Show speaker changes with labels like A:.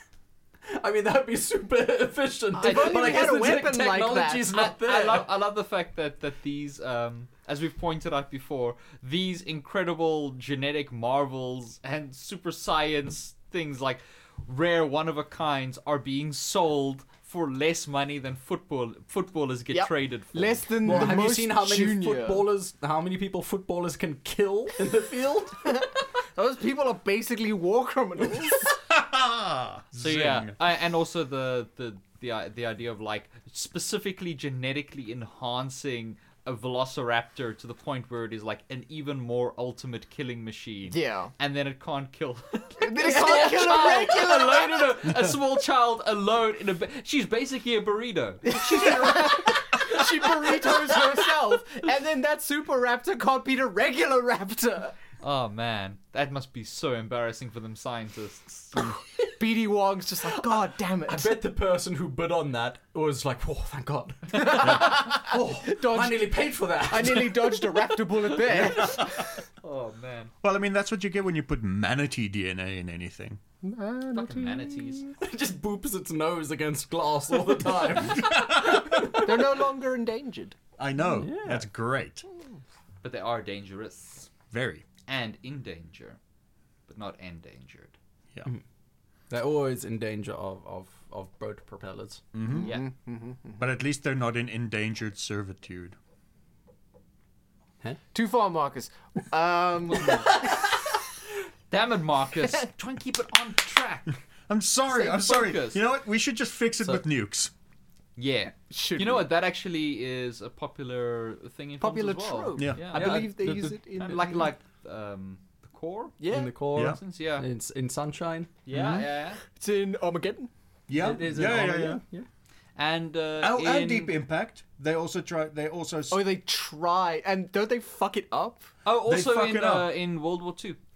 A: I mean, that'd be super efficient.
B: If only
A: but I
B: we
A: guess
B: had a
A: the te-
B: weapon like
A: technology's
B: that.
A: not there.
C: I love, I love the fact that that these, um, as we've pointed out before, these incredible genetic marvels and super science things like rare one of a kinds are being sold for less money than football footballers get
B: Yep.
C: traded for.
B: Less than
A: Well,
B: the
A: have
B: most
A: you seen how many
B: junior.
A: footballers, how many people footballers can kill in the field?
B: Those people are basically war criminals.
C: So yeah, I, and also the the the i- the idea of like specifically genetically enhancing a velociraptor to the point where it is like an even more ultimate killing machine.
B: yeah.
C: And then it can't kill
B: They can't kill a regular.
C: alone in a, a small child alone in a. ba- She's basically a burrito.
B: She burritos herself, and then that super raptor can't beat a regular raptor.
C: Oh man, that must be so embarrassing for them scientists.
B: Oh, BD Wong's just like, God damn
A: I
B: it.
A: bet the person who bid on that was like, "Oh, thank God! oh, I
B: Dodged-
A: nearly paid for that."
B: I nearly dodged a raptor bullet there.
C: Oh man,
D: Well, I mean, that's what you get when you put manatee DNA in anything.
C: fucking manatees.
A: It just boops its nose against glass all the time.
B: They're no longer endangered.
D: I know. That's great.
C: But they are dangerous
D: Very.
C: and in danger, but not endangered.
D: Yeah.
C: Mm.
A: They're always in danger of of, of boat propellers.
B: Mm-hmm.
C: Yeah.
D: But at least they're not in endangered servitude.
B: Too far, Marcus. Um,
C: Damn it, Marcus. Try and keep it on track.
D: I'm sorry.
C: Stay
D: I'm sorry.
C: focused.
D: You know what? We should just fix it with nukes.
C: Yeah.
B: Should
C: you know
B: we?
C: what? That actually is a popular thing in
B: Popular
C: films as well.
B: trope.
D: Yeah.
B: I believe they
A: the-
B: use
A: the-
B: it in
C: And like like um, the core.
B: yeah,
A: In the core,
D: Yeah.
C: Since yeah.
A: in, in sunshine.
C: Yeah, yeah, yeah.
B: it's in Armageddon.
D: Yeah.
A: It is in
D: yeah, yeah, yeah.
A: Armageddon, yeah.
C: And uh,
D: Oh,
C: in-
D: and Deep Impact. They also try. They also. s-
B: Oh, they try and don't they fuck it up?
C: Oh,
D: They
C: also
D: fuck
C: in
D: it up.
C: uh, in World War Two.